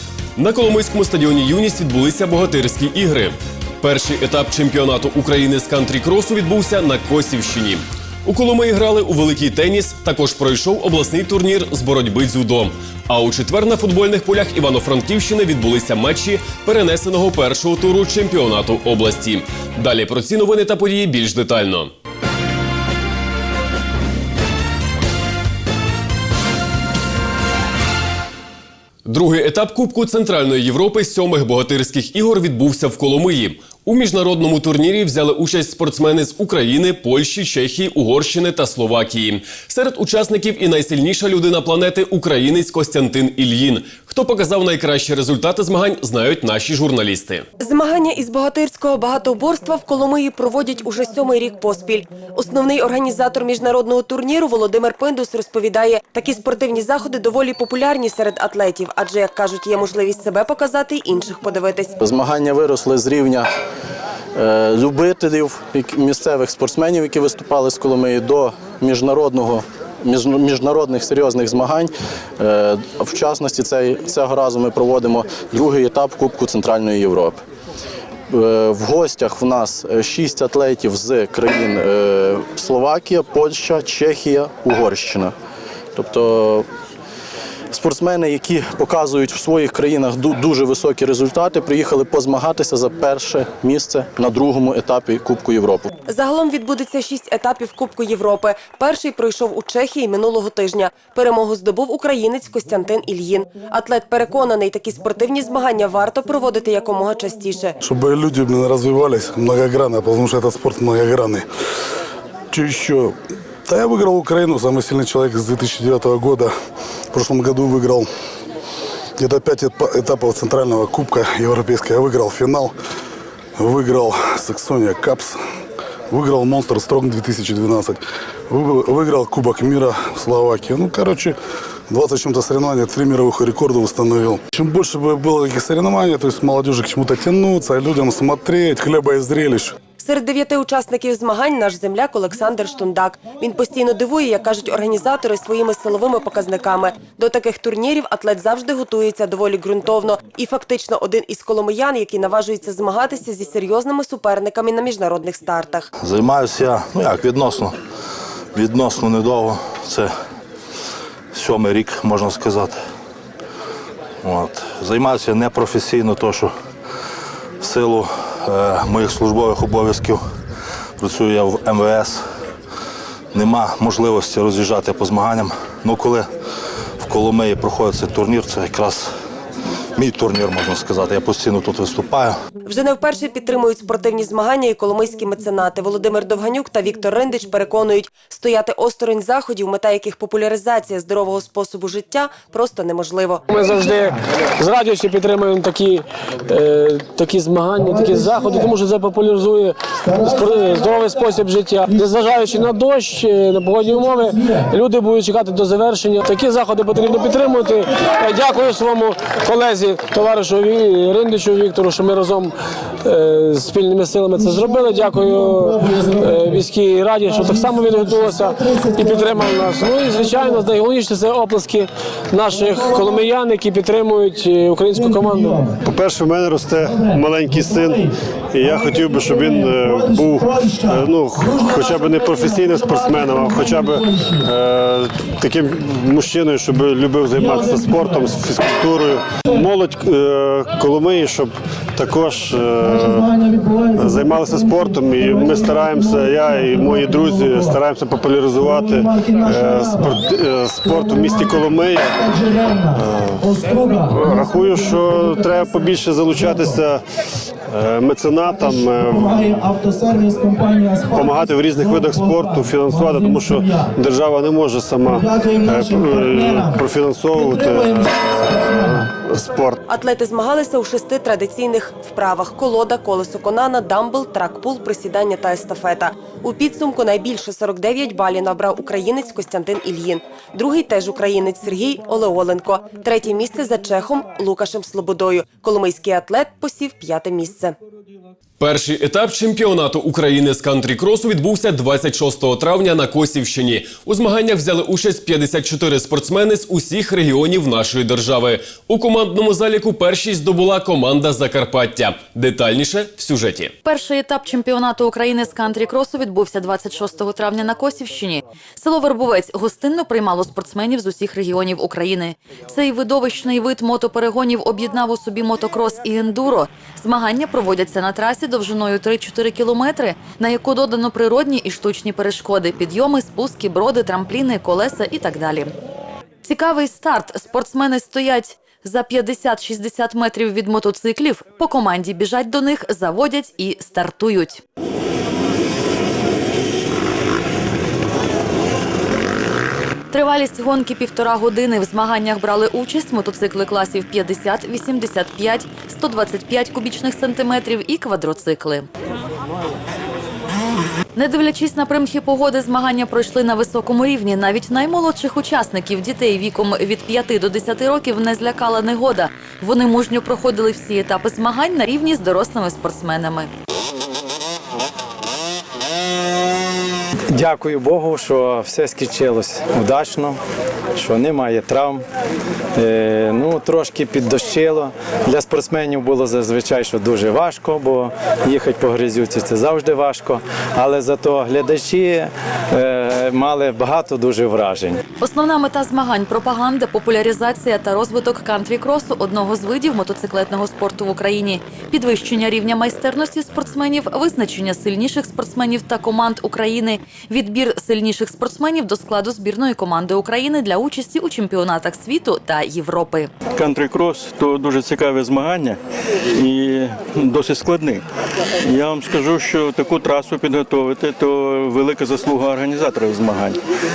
на Коломийському стадіоні Юність відбулися богатирські ігри. Перший етап чемпіонату України з кантрі-кросу відбувся на Косівщині. У Коломиї грали у великий теніс. Також пройшов обласний турнір з боротьби дзюдо. А у четвер на футбольних полях Івано-Франківщини відбулися матчі перенесеного першого туру чемпіонату області. Далі про ці новини та події більш детально. Другий етап Кубку Центральної Європи сьомих богатирських ігор відбувся в Коломиї. У міжнародному турнірі взяли участь спортсмени з України, Польщі, Чехії, Угорщини та Словакії. Серед учасників і найсильніша людина планети українець Костянтин Ільїн. Хто показав найкращі результати змагань, знають наші журналісти. Змагання із богатирського багатоборства в Коломиї проводять уже сьомий рік поспіль. Основний організатор міжнародного турніру Володимир Пиндус розповідає, такі спортивні заходи доволі популярні серед атлетів, адже, як кажуть, є можливість себе показати інших подивитись. Змагання виросли з рівня любителів, місцевих спортсменів, які виступали з Коломиї, до міжнародного. Міжнародних серйозних змагань. Е, В частності, цього разу ми проводимо другий етап Кубку Центральної Європи. Е, В гостях в нас е, шість атлетів з країн е, Словакія, Польща, Чехія, Угорщина. Тобто спортсмени, які показують в своїх країнах дуже високі результати, приїхали позмагатися за перше місце на другому етапі Кубку Європи. Загалом відбудеться шість етапів Кубку Європи. Перший пройшов у Чехії минулого тижня. Перемогу здобув українець Костянтин Ільїн. Атлет переконаний, такі спортивні змагання варто проводити якомога частіше, щоб люди розвивалися многогранно, тому що цей спорт многогранний. Чи що Да я выиграл Украину, самый сильный человек с 2009 года. В прошлом году выиграл где-то пять этапа- этапов Центрального Кубка Европейского. Я выиграл финал, выиграл Саксония Капс, выиграл Монстр Стронг 2012, вы- выиграл Кубок мира в Словакии. Ну, короче, 20 с чем-то соревнований, три мировых рекорда установил. Чем больше бы было таких соревнований, то есть молодежи к чему-то тянуться, людям смотреть, хлеба и зрелищ. Серед дев'яти учасників змагань наш земляк Олександр Штундак. Він постійно дивує, як кажуть організатори, своїми силовими показниками. До таких турнірів атлет завжди готується доволі ґрунтовно. І фактично один із коломиян, який наважується змагатися зі серйозними суперниками на міжнародних стартах. Займаюся я, ну як, відносно, відносно недовго. Це сьомий рік, можна сказати. От. Займаюся непрофесійно, тому що силу моїх службових обов'язків працюю я в МВС. Нема можливості роз'їжджати по змаганням. Ну, коли в Коломиї проходить цей турнір, це якраз мій турнір, можна сказати. Я постійно тут виступаю. Вже не вперше підтримують спортивні змагання і коломийські меценати. Володимир Довганюк та Віктор Риндич переконують, стояти осторонь заходів, мета яких популяризація здорового способу життя просто неможливо. Ми завжди з радістю підтримуємо такі, е, такі змагання, такі заходи, тому що це популяризує здоровий спосіб життя. Незважаючи на дощ, е, на погодні умови, люди будуть чекати до завершення. Такі заходи потрібно підтримувати. Я дякую своєму колезі, товаришу Ві- Риндичу Віктору, що ми разом е, спільними силами це зробили. Дякую е, міській раді, що так само відготувалося і підтримали нас. Ну і звичайно, найголовніше це оплески наших коломиян, які підтримують е, українську команду. По-перше, в мене росте маленький син, і я хотів би, щоб він е, був е, ну, хоча б не професійним спортсменом, а хоча б е, таким мужчиною, щоб любив займатися спортом, фізкультурою. Молодь е, Коломиї, щоб також е, займалися спортом. І ми стараємося, я і мої друзі стараємося популяризувати е, спорт, е, спорт у місті Коломиї. Рахую, що треба побільше залучатися е, меценатам, е, автосервіс компанія допомагати в різних видах спорту, фінансувати, тому що держава не може сама е, е, профінансовувати е, спорт. Атлети змагалися у шести традиційних вправах: колода, колесо Конана, дамбл, тракпул, присідання та естафета. У підсумку найбільше 49 балів набрав українець Костянтин Ільїн. Другий теж українець Сергій Олеоленко. Третє місце за чехом Лукашем Слободою. Коломийський атлет посів п'яте місце. Перший етап чемпіонату України з кантрі-кросу відбувся 26 травня на Косівщині. У змаганнях взяли участь 54 спортсмени з усіх регіонів нашої держави. У командному заліку першість здобула команда Закарпаття. Детальніше в сюжеті. Перший етап чемпіонату України з кантрі-кросу відбувся 26 травня на Косівщині. Село Вербовець гостинно приймало спортсменів з усіх регіонів України. Цей видовищний вид мотоперегонів об'єднав у собі мотокрос і ендуро. Змагання проводяться на трасі довжиною 3-4 кілометри, на яку додано природні і штучні перешкоди, підйоми, спуски, броди, трампліни, колеса і так далі. Цікавий старт. Спортсмени стоять за 50-60 метрів від мотоциклів. По команді біжать до них, заводять і стартують. Тривалість гонки півтора години. В змаганнях брали участь мотоцикли класів 50, 85, 125 кубічних сантиметрів і квадроцикли. Не дивлячись на примхи погоди, змагання пройшли на високому рівні. Навіть наймолодших учасників дітей віком від 5 до 10 років не злякала негода. Вони мужньо проходили всі етапи змагань на рівні з дорослими спортсменами. Дякую Богу, що все скінчилось удачно, що немає травм. Е, ну, трошки піддощило. Для спортсменів було зазвичай що дуже важко, бо їхати по грязюці це завжди важко. Але зато глядачі е, мали багато дуже вражень. Основна мета змагань пропаганда, популяризація та розвиток кантрі-кросу одного з видів мотоциклетного спорту в Україні, підвищення рівня майстерності спортсменів, визначення сильніших спортсменів та команд України, відбір сильніших спортсменів до складу збірної команди України для участі у чемпіонатах світу та Європи. Кантрі-крос то дуже цікаве змагання і досить складне. Я вам скажу, що таку трасу підготовити то велика заслуга організаторів змагань.